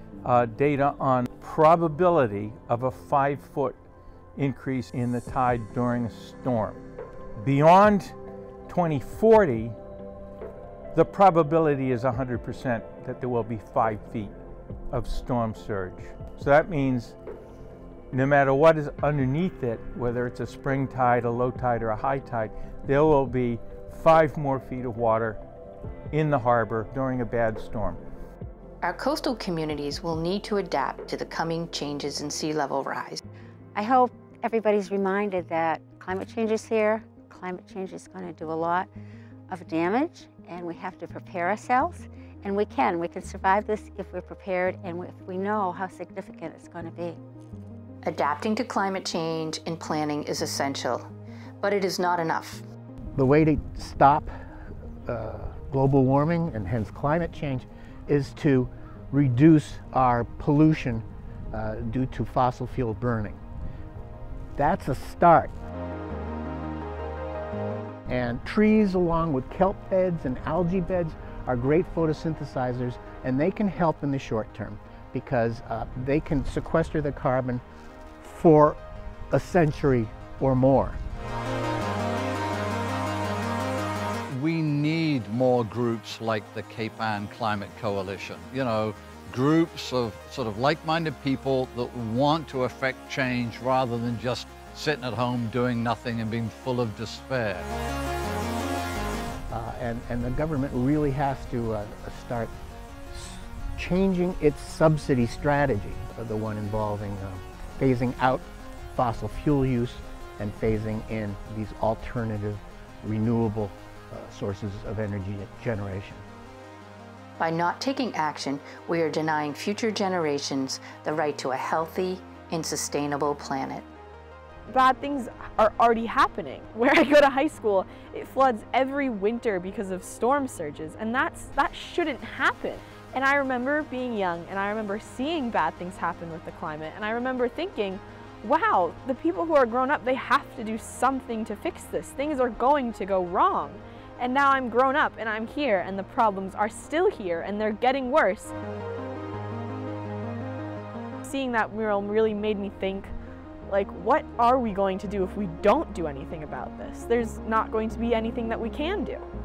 uh, data on probability of a five-foot increase in the tide during a storm. Beyond 2040, the probability is 100% that there will be five feet of storm surge. So that means no matter what is underneath it, whether it's a spring tide, a low tide, or a high tide, there will be five more feet of water in the harbor during a bad storm. Our coastal communities will need to adapt to the coming changes in sea level rise. I hope everybody's reminded that climate change is here, climate change is going to do a lot of damage, and we have to prepare ourselves. And we can. We can survive this if we're prepared and if we know how significant it's going to be. Adapting to climate change and planning is essential, but it is not enough. The way to stop uh, global warming and hence climate change is to reduce our pollution uh, due to fossil fuel burning. That's a start. And trees along with kelp beds and algae beds are great photosynthesizers and they can help in the short term because uh, they can sequester the carbon for a century or more. We need more groups like the Cape Ann Climate Coalition. You know, groups of sort of like-minded people that want to affect change rather than just sitting at home doing nothing and being full of despair. Uh, and, and the government really has to uh, start changing its subsidy strategy, uh, the one involving uh, phasing out fossil fuel use and phasing in these alternative renewable uh, sources of energy generation. By not taking action, we are denying future generations the right to a healthy and sustainable planet. Bad things are already happening. Where I go to high school, it floods every winter because of storm surges, and that's that shouldn't happen. And I remember being young and I remember seeing bad things happen with the climate. And I remember thinking, wow, the people who are grown up, they have to do something to fix this. Things are going to go wrong. And now I'm grown up and I'm here and the problems are still here and they're getting worse. Seeing that mural really made me think, like, what are we going to do if we don't do anything about this? There's not going to be anything that we can do.